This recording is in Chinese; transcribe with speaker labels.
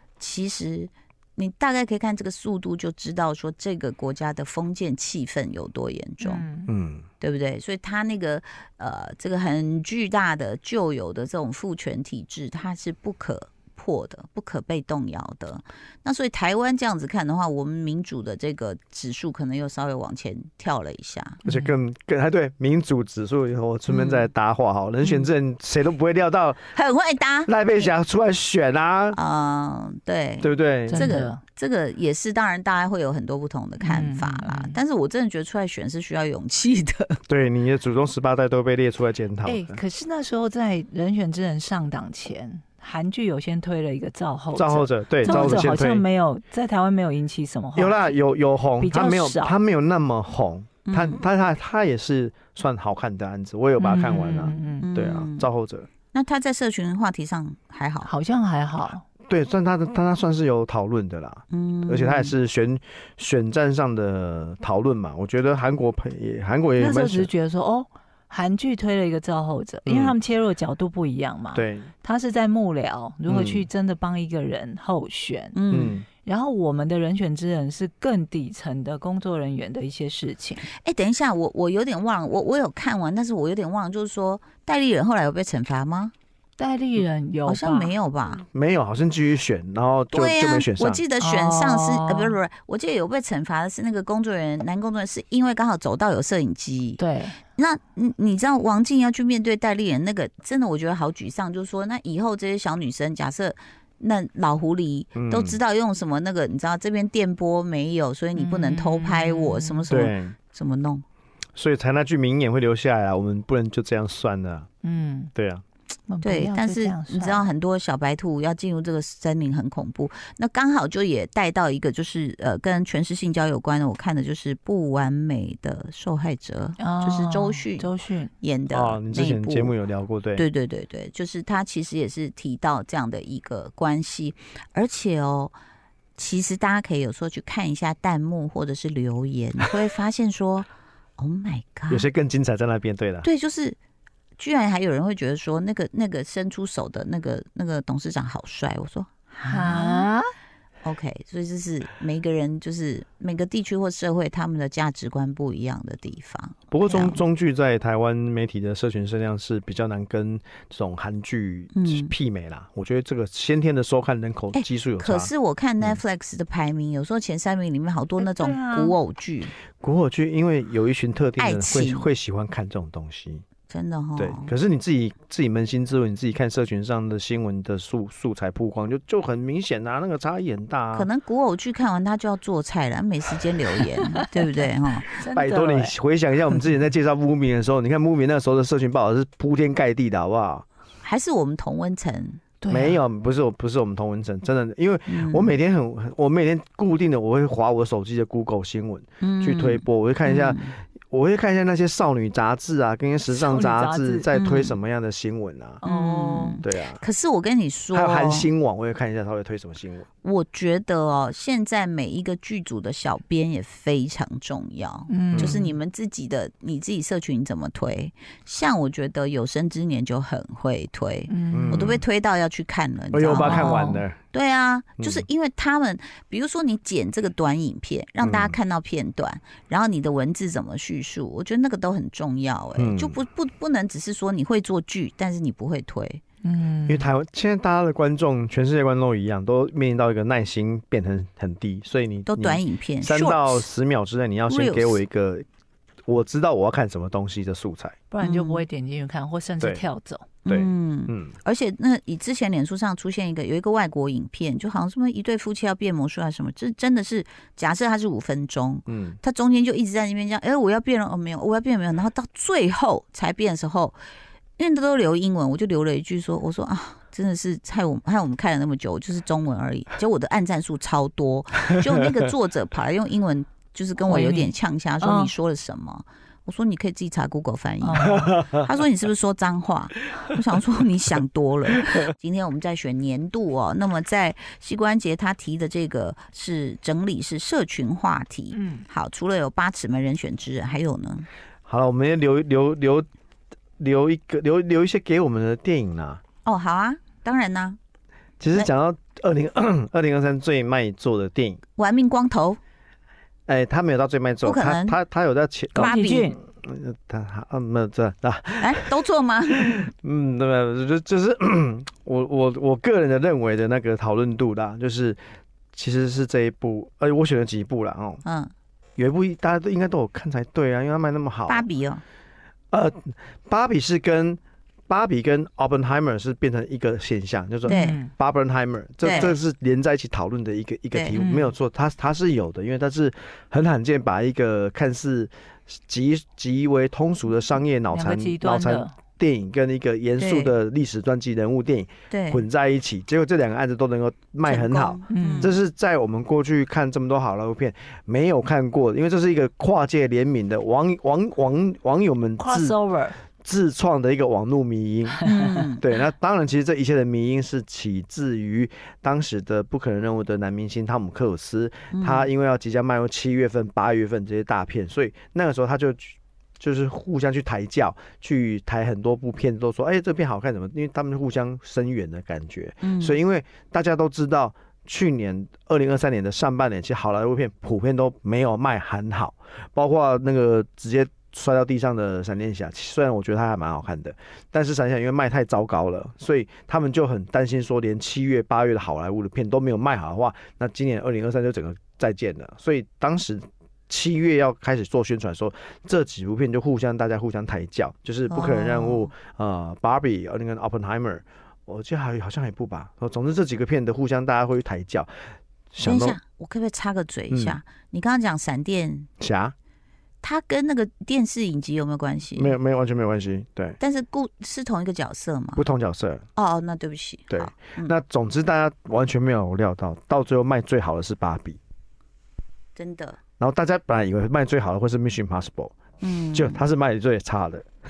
Speaker 1: 其实你大概可以看这个速度就知道说这个国家的封建气氛有多严重。
Speaker 2: 嗯
Speaker 3: 嗯，
Speaker 1: 对不对？所以他那个呃，这个很巨大的旧有的这种父权体制，它是不可破的，不可被动摇的。那所以台湾这样子看的话，我们民主的这个指数可能又稍微往前跳了一下。
Speaker 3: 而且
Speaker 2: 嗯
Speaker 3: 更更还对民主指数，我顺便再搭话哈，
Speaker 2: 嗯
Speaker 3: 人选证谁都不会料到
Speaker 1: 很会搭。
Speaker 3: 赖佩霞出来选 啊，
Speaker 1: 嗯、对，
Speaker 3: 对不对？
Speaker 2: 真
Speaker 1: 这个
Speaker 2: 的
Speaker 1: 这个也是，当然大家会有很多不同的看法啦。
Speaker 2: 嗯嗯嗯
Speaker 1: 但是我真的觉得出来选是需要勇气的。
Speaker 3: 对，你的祖宗十八代都被列出来检讨
Speaker 2: 哎，
Speaker 3: 的。
Speaker 2: 可是那时候在《人选之人》上档前，韩剧有先推了一个赵后者，
Speaker 3: 赵后者对，
Speaker 2: 赵
Speaker 3: 赵
Speaker 2: 后
Speaker 3: 后者
Speaker 2: 者好
Speaker 3: 先
Speaker 2: 像
Speaker 3: 推，
Speaker 2: 没有在台湾没有引起什么话题，
Speaker 3: 有啦，有有红
Speaker 2: 比，较
Speaker 3: 他没有
Speaker 2: 少
Speaker 3: 他没有那么红， 他
Speaker 1: 嗯
Speaker 3: 他他他也是算好看的案子，我也有把它看完了。
Speaker 2: 嗯嗯嗯
Speaker 3: 对啊，
Speaker 1: 嗯
Speaker 3: 赵后者，
Speaker 1: 那他在社群话题上还好，
Speaker 2: 好像还好，
Speaker 3: 对，算他的，他他算是有讨论的啦，
Speaker 1: 嗯
Speaker 3: 而且他也是选选战上的讨论嘛。我觉得韩国朋也韩国也
Speaker 2: 那时候
Speaker 3: 蛮
Speaker 2: 只是
Speaker 3: 喜
Speaker 2: 觉得说哦。韩剧推了一个赵后者，因为
Speaker 3: 嗯
Speaker 2: 他们切入的角度不一样嘛。，
Speaker 3: 对，
Speaker 2: 他是在幕僚如何去
Speaker 3: 嗯
Speaker 2: 真的帮一个人候选，
Speaker 1: 嗯。
Speaker 3: 嗯，
Speaker 2: 然后我们的人选之人是更底层的工作人员的一些事情。
Speaker 1: 哎、等一下，我我有点忘了，我我有看完，但是我有点忘了，就是说戴立人后来有被惩罚吗？
Speaker 2: 戴立人有
Speaker 1: 好像
Speaker 2: 吧嗯
Speaker 1: 没有吧？
Speaker 3: 没有，好像继续选，然后就
Speaker 1: 对
Speaker 3: 就
Speaker 1: 呀、
Speaker 3: 没选
Speaker 1: 我
Speaker 3: 上。
Speaker 1: 记得选上是呃，不是
Speaker 2: 哦
Speaker 1: 不是，我记得有被惩罚的是那个工作人员，男工作人员是因为刚好走到有摄影机。
Speaker 2: 对，
Speaker 1: 那你你知道王静要去面对戴丽人那个，真的我觉得好沮丧，就是说那以后这些小女生，假设那老狐狸
Speaker 3: 嗯
Speaker 1: 都知道用什么那个，你知道这边电波没有，所以你不能偷拍我，
Speaker 2: 嗯
Speaker 1: 什么什么
Speaker 3: 对，
Speaker 1: 怎么弄？
Speaker 3: 所以才那句名言会留下来啊，我们不能就这样算了啊。
Speaker 2: 嗯，
Speaker 3: 对啊，
Speaker 2: 我们不
Speaker 1: 对
Speaker 2: 要，
Speaker 1: 但
Speaker 2: 就是这样
Speaker 1: 你知
Speaker 2: 算
Speaker 1: 道很多小白兔要进入这个森林很恐怖，那刚好就也带到一个就是呃跟全是性交有关的，我看的就是《不完美的受害者》就是周
Speaker 2: 哦
Speaker 1: 迅
Speaker 2: 周迅，
Speaker 1: 演的
Speaker 3: 哦，你之
Speaker 1: 那一
Speaker 3: 前
Speaker 1: 啊部
Speaker 3: 节目有聊过，对，
Speaker 1: 对对啊对对，就是他其实也是提到这样的一个关系，而且哦，其实大家可以有时候去看一下弹幕或者是留言，你会发现说 ，Oh my
Speaker 3: 有
Speaker 1: God，
Speaker 3: 些更精彩在那边。对了，
Speaker 1: 对，啊就是居然还有人会觉得说，那个那个伸出手的那个那个董事长好帅，我说啊。
Speaker 2: 啊，
Speaker 1: OK，所以这是每个人，就是每个地区或社会，他们的价值观不一样的地方。
Speaker 3: 不过
Speaker 1: 对
Speaker 3: 中
Speaker 1: 啊
Speaker 3: 中剧在台湾媒体的社群声量是比较难跟这种韩剧
Speaker 1: 嗯
Speaker 3: 媲美啦。我觉得这个先天的收看人口
Speaker 1: 哎
Speaker 3: 基数有差。
Speaker 1: 可是我看
Speaker 3: 嗯
Speaker 1: Netflix 的排名，有时候前三名里面好多
Speaker 2: 哎
Speaker 1: 那种
Speaker 2: 对啊
Speaker 1: 古偶剧，
Speaker 3: 古偶剧因为有一群特定的人
Speaker 1: 爱
Speaker 3: 会
Speaker 1: 情
Speaker 3: 会喜欢看这种东西，
Speaker 1: 真的哈、
Speaker 3: 对。可是你自己自己扪心自问，你自己看社群上的新闻的素素材曝光，就就很明显啊，那个差异很大、啊。
Speaker 1: 可能古偶剧看完他就要做菜了，没时间留言，对不对哈？
Speaker 2: 真
Speaker 3: 拜
Speaker 2: 的
Speaker 3: 托你
Speaker 2: 欸
Speaker 3: 回想一下，我们之前在介绍 Movie 的时候，你看 Movie 那时候的社群报道是铺天盖地的，好不好？
Speaker 1: 还是我们同温层？
Speaker 2: 对啊
Speaker 3: 没有，不是我，不是我们同文层，真的，因为
Speaker 1: 嗯
Speaker 3: 我每天很，我每天固定的我会划我手机的 Google 新闻去推播，我会看一下，
Speaker 1: 嗯
Speaker 3: 我会看一下那些少女杂志啊，跟时尚杂
Speaker 2: 少女杂
Speaker 3: 志
Speaker 2: 志
Speaker 3: 在推
Speaker 1: 嗯
Speaker 3: 什么样的新闻啊，
Speaker 2: 哦
Speaker 1: 嗯，
Speaker 3: 对啊。
Speaker 1: 可是我跟你说哦
Speaker 3: 还有，韩星网，我也看一下他会推什么新闻。
Speaker 1: 我觉得哦，现在每一个剧组的小编也非常重要。
Speaker 2: 嗯
Speaker 1: 就是你们自己的你自己社群怎么推，像我觉得有生之年就很会推，
Speaker 2: 嗯
Speaker 1: 我都被推到要去看了，你
Speaker 3: 哎
Speaker 1: 知
Speaker 3: 呦，
Speaker 1: 道
Speaker 3: 我把
Speaker 1: 吗
Speaker 3: 它？看完了，
Speaker 1: 对啊，就是
Speaker 3: 嗯
Speaker 1: 因为他们，比如说你剪这个短影片，让大家
Speaker 3: 嗯
Speaker 1: 看到片段，然后你的文字怎么叙述，我觉得那个都很重要、哎、
Speaker 3: 嗯
Speaker 1: 就不不不能只是说你会做剧，但是你不会推，
Speaker 2: 嗯，
Speaker 3: 因为台湾现在大家的观众，全世界观众都一样，都面临到一个耐心变成很低，所以你
Speaker 1: 都
Speaker 3: 你
Speaker 1: 短影片，
Speaker 3: 三到
Speaker 1: shorts
Speaker 3: 十秒之内，你要先
Speaker 1: Reels
Speaker 3: 给我一个我知道我要看什么东西的素材。
Speaker 2: 不然你就不
Speaker 1: 嗯
Speaker 2: 会点进去看，或甚至
Speaker 3: 对
Speaker 2: 跳 走。
Speaker 3: 对
Speaker 1: 嗯，
Speaker 3: 嗯，
Speaker 1: 而且那以之前脸书上出现一个有一个外国影片，就好像什么一对夫妻要变魔术啊什么，这真的是假设它是五分钟，
Speaker 3: 嗯，
Speaker 1: 他中间就一直在那边讲，哎、我要变了，哦没有，我要变没有，然后到最后才变的时候，因为都留英文，我就留了一句说，我说啊。真的是害我们害我们看了那么久，就是中文而已。结果我的暗战数超多，结果那个作者跑来用英文，就是跟我有点呛下，说
Speaker 2: 嗯
Speaker 1: 你说了什么？我说你可以自己查 Google 翻译。
Speaker 2: 哦
Speaker 1: 他说你是不是说脏话？我想说你想多 了。今天我们在选年度哦，那么在膝关节他提的这个是整理是社群话题，
Speaker 2: 嗯，
Speaker 1: 好，除了有八尺门人选之人，还有呢？
Speaker 3: 好了，我们也留留留留一个留留一些给我们的电影啦。
Speaker 1: 哦，好啊，当然啦、
Speaker 3: 其实
Speaker 1: 那
Speaker 3: 讲到二零 二零二三最卖座的电影，
Speaker 1: 玩命光头，
Speaker 3: 哎、他没有到最卖座，
Speaker 1: 不可
Speaker 3: 他
Speaker 1: 能
Speaker 3: 他他有在前，
Speaker 1: 高芭
Speaker 2: 宫崎
Speaker 1: 比
Speaker 2: 骏
Speaker 3: 呃他他啊没有这啊，
Speaker 1: 哎，都做 吗？
Speaker 3: 嗯，对吧？就就是 我我我个人的认为的那个讨论度啦，就是其实是这一部，哎、我选了几部啦哦，
Speaker 1: 嗯，
Speaker 3: 有一部大家都应该都有看才对啊，因为它卖那么好。
Speaker 1: 芭比哦，
Speaker 3: 呃，芭比是跟芭比跟 Oppenheimer 是变成一个现象，就是说
Speaker 1: 对
Speaker 2: 嗯
Speaker 3: Barbenheimer，这
Speaker 1: 对
Speaker 3: 这是连在一起讨论的一个一个
Speaker 1: 对
Speaker 3: 题目，
Speaker 2: 嗯
Speaker 3: 没有错，它它是有的，因为它是很罕见把一个看似极极为通俗的商业脑
Speaker 2: 两个
Speaker 3: 残
Speaker 2: 极
Speaker 3: 脑
Speaker 2: 端
Speaker 3: 残
Speaker 2: 的，
Speaker 3: 电影跟一个严肃
Speaker 1: 对
Speaker 3: 的历史传记人物电影
Speaker 1: 对，
Speaker 3: 混在一起，结果这两个案子都能够卖很好
Speaker 1: 成。功，
Speaker 2: 嗯
Speaker 3: 这是在我们过去看这么多好莱坞片没有看过的，因为这是一个跨界联名的网网网网友们自
Speaker 2: crossover，
Speaker 3: 自创的一个网络迷因。
Speaker 1: 嗯，
Speaker 3: 对，那当然，其实这一切的迷因是起自于当时的《不可能任务》的男明星汤姆克鲁斯，
Speaker 1: 嗯
Speaker 3: 他因为要即将迈入七月份、八月份这些大片，所以那个时候他就去就是互相去抬轿，去抬很多部片，都说哎、这片好看什么，因为他们互相声援的感觉。
Speaker 1: 嗯
Speaker 3: 所以因为大家都知道，去年二零二三年的上半年，其实好莱坞片普遍都没有卖很好，包括那个直接摔到地上的闪电侠，虽然我觉得它还蛮好看的，但是闪电侠因为卖太糟糕了，所以他们就很担心说，连七月、八月的好莱坞的片都没有卖好的话，那今年二零二三就整个再见了。所以当时七月要开始做宣传的时候，这几部片就互相大家互相抬轿，就是《不可能任务》呃，《芭比》呃那个《Oppenheimer》，我记得还有好像还有一部吧。哦总之这几个片的互相大家会去抬轿。
Speaker 1: 等
Speaker 3: 想
Speaker 1: 一
Speaker 3: 到嗯
Speaker 1: 下，我可不可以插个嘴一下？你刚刚讲闪电，
Speaker 3: 侠
Speaker 1: 它跟那个电视影集有没有关系？
Speaker 3: 没有，没有完全没有关系，对，
Speaker 1: 但是故是同一个角色嘛？
Speaker 3: 不同角色。
Speaker 1: 哦，哦那对不起，
Speaker 3: 对
Speaker 1: 好，嗯
Speaker 3: 那总之大家完全没有料到，到最后卖最好的是芭比。
Speaker 1: 真的，
Speaker 3: 然后大家本来以为卖最好的会是 Mission Possible，
Speaker 1: 嗯，
Speaker 3: 就它是卖最差的。